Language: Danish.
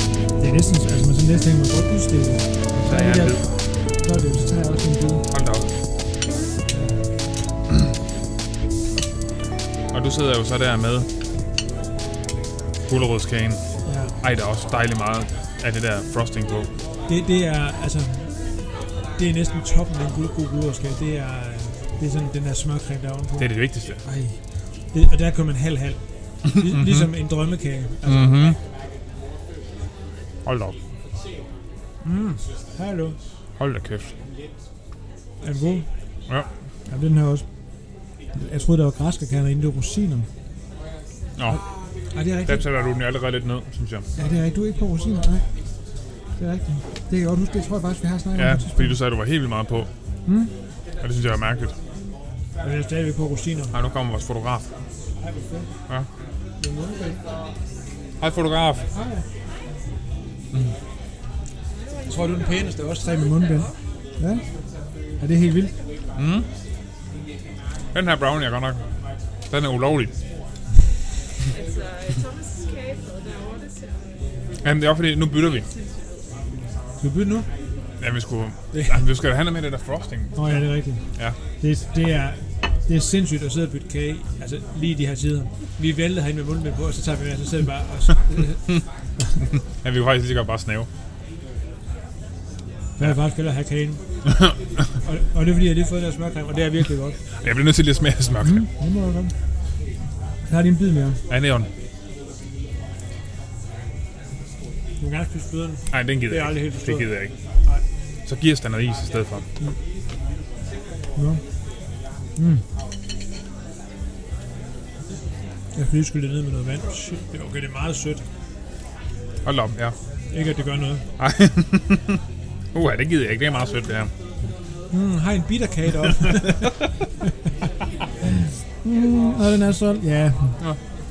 det er næsten, altså man sådan næsten tænker, man kan godt udstille det. Så er jeg Ja. ved. Når det er, så tager jeg også en bid. Hold da op. Og du sidder jo så der med gulerødskagen. Ja. Ej, der er også dejligt meget af det der frosting på. Det, det er, altså, det er næsten toppen af en god, god gulerødskage. Det er, det er sådan den der smørcreme, der er ovenpå. Det er det vigtigste. Ej. Det, og der kører man halv-halv. Lig, ligesom en drømmekage. Altså, Mhm. Hold da op. hallo. Hold da kæft. Er den god? Ja. Ja, den her også. Jeg troede, der var græskerkerner inden det var rosiner. Nå, Ej, det er der rigtigt. sætter du den jo allerede lidt ned, synes jeg. Ja, det er rigtigt. Du er ikke på rosiner, nej. Det er rigtigt. Det kan jeg godt huske. Det tror jeg faktisk, vi har snakket Ja, om. på et tidspunkt. fordi du sagde, at du var helt vildt meget på. Mm. Og det synes jeg er mærkeligt. Og det er stadigvæk på rosiner. Ej, nu kommer vores fotograf. Ej, hvor fedt. Ja. Det er modvægt. Hej, fotograf. Ah, ja. Jeg tror, du er den pæneste også. Tre med mundbind. Ja. Ja, det er helt vildt. Den her brownie er godt nok. Den er ulovlig. Altså, Thomas' kagefad derovre, det ser Jamen, det er også fordi, nu bytter vi. Skal vi bytte nu? Ja, vi skulle... Jamen, vi skal da have noget med det der frosting. Nå ja, det er rigtigt. Ja. Det, det, er, det er sindssygt at sidde og bytte kage, altså lige i de her tider. Vi vælter herinde med mundbind på, og så tager vi med, og så sidder vi bare og... Ja, vi kunne faktisk lige så godt bare snæve. Jeg vil faktisk hellere have kagen. og, og, det er fordi, jeg lige har fået den her smørkrem, og det er virkelig godt. Jeg bliver nødt til lige at smage af smørk. Mm. Nu må jeg komme. Jeg har lige en bid mere. Ej, nævn. Du kan gerne spise fløden. Nej, den gider Det er jeg aldrig helt ikke. Det forstået. gider jeg ikke. Nej. Så giver os da noget is i stedet for. Ja. Mm. Jeg skal lige skylle det ned med noget vand. Shit, det er okay, det er meget sødt. Hold da op, ja. Ikke at det gør noget. Ej. Uha, det gider jeg ikke. Det er meget sødt, det her. Mm, har I en bitterkage deroppe? mm, og den er solgt. Ja. Nå.